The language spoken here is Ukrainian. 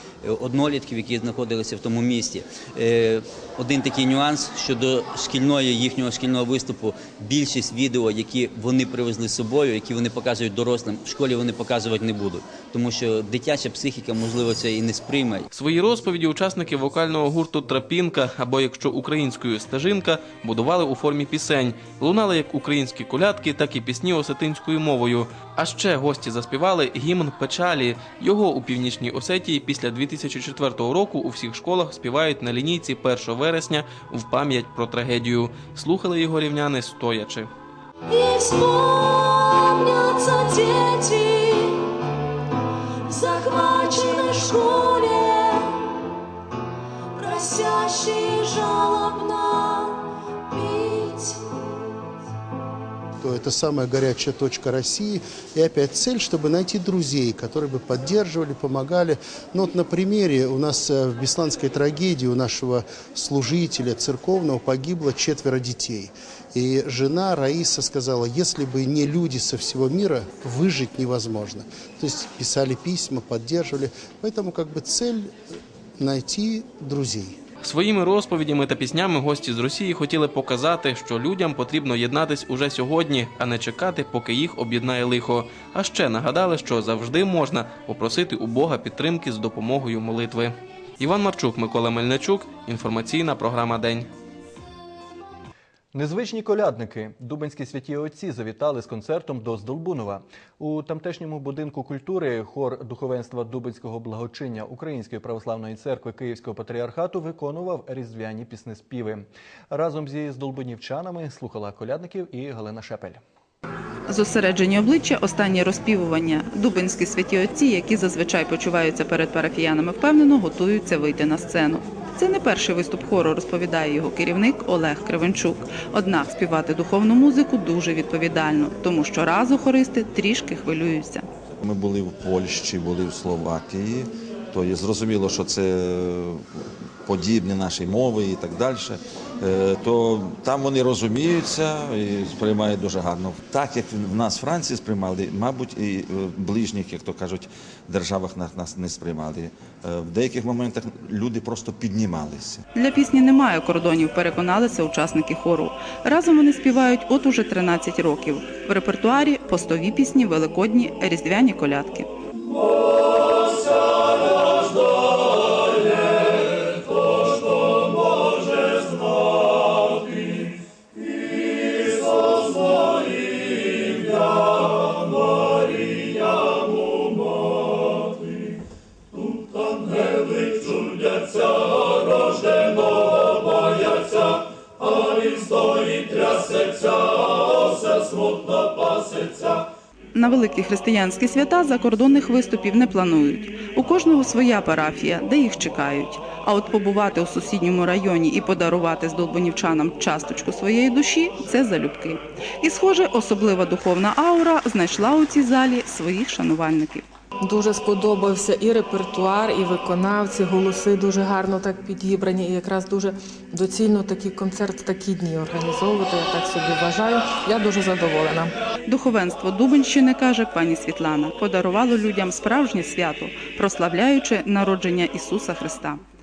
однолітків, які знаходилися в тому місті. Е, Один такий нюанс щодо шкільної їхнього шкільного виступу. Більшість відео, які вони привезли з собою, які вони показують дорослим, в школі вони показувати не будуть, тому що дитяча психіка, можливо, це і не сприйме. Свої розповіді учасники вокального гурту Трапінка або якщо українською стежинка будували у формі пісень. Лунали як українські колядки, так і пісні осетинською мовою. А ще гості заспівали гімн печалі. Його у північній Осетії після 2004 року у всіх школах співають на лінійці 1 вересня в пам'ять про трагедію. Слухали його рівняни стоячи. І вспомнятся діти в захваченій школі, просящі жалобно то это самая горячая точка России. И опять цель, чтобы найти друзей, которые бы поддерживали, помогали. Ну вот на примере у нас э, в Бесланской трагедии у нашего служителя церковного погибло четверо детей. И жена Раиса сказала, если бы не люди со всего мира, выжить невозможно. То есть писали письма, поддерживали. Поэтому как бы цель найти друзей. Своїми розповідями та піснями гості з Росії хотіли показати, що людям потрібно єднатись уже сьогодні, а не чекати, поки їх об'єднає лихо. А ще нагадали, що завжди можна попросити у Бога підтримки з допомогою молитви. Іван Марчук, Микола Мельничук. Інформаційна програма День. Незвичні колядники Дубенські святі отці завітали з концертом до Здолбунова. У тамтешньому будинку культури хор духовенства Дубенського благочиння Української православної церкви Київського патріархату виконував різдвяні піснеспіви. Разом зі здолбунівчанами слухала колядників і Галина Шепель. Зосереджені обличчя, останні розпівування. Дубинські святі отці, які зазвичай почуваються перед парафіянами впевнено, готуються вийти на сцену. Це не перший виступ хору, розповідає його керівник Олег Кривенчук. Однак співати духовну музику дуже відповідально, тому що разу хористи трішки хвилюються. Ми були в Польщі, були в Словакії, то є зрозуміло, що це подібні наші мови і так далі. Е, То там вони розуміються і сприймають дуже гарно. Так як в нас Франції сприймали, мабуть, і в ближніх, як то кажуть, державах нас- не сприймали. Е, В деяких моментах люди просто піднімалися. Для пісні немає кордонів, переконалися учасники хору. Разом вони співають от уже 13 років. В репертуарі постові пісні, великодні, різдвяні колядки. Великі християнські свята закордонних виступів не планують. У кожного своя парафія, де їх чекають. А от побувати у сусідньому районі і подарувати здолбунівчанам часточку своєї душі це залюбки. І, схоже, особлива духовна аура знайшла у цій залі своїх шанувальників. Дуже сподобався і репертуар, і виконавці, голоси дуже гарно так підібрані. І якраз дуже доцільно такий концерт в такі дні організовувати. Я так собі вважаю. Я дуже задоволена. Духовенство Дубенщини, каже пані Світлана, подарувало людям справжнє свято, прославляючи народження Ісуса Христа.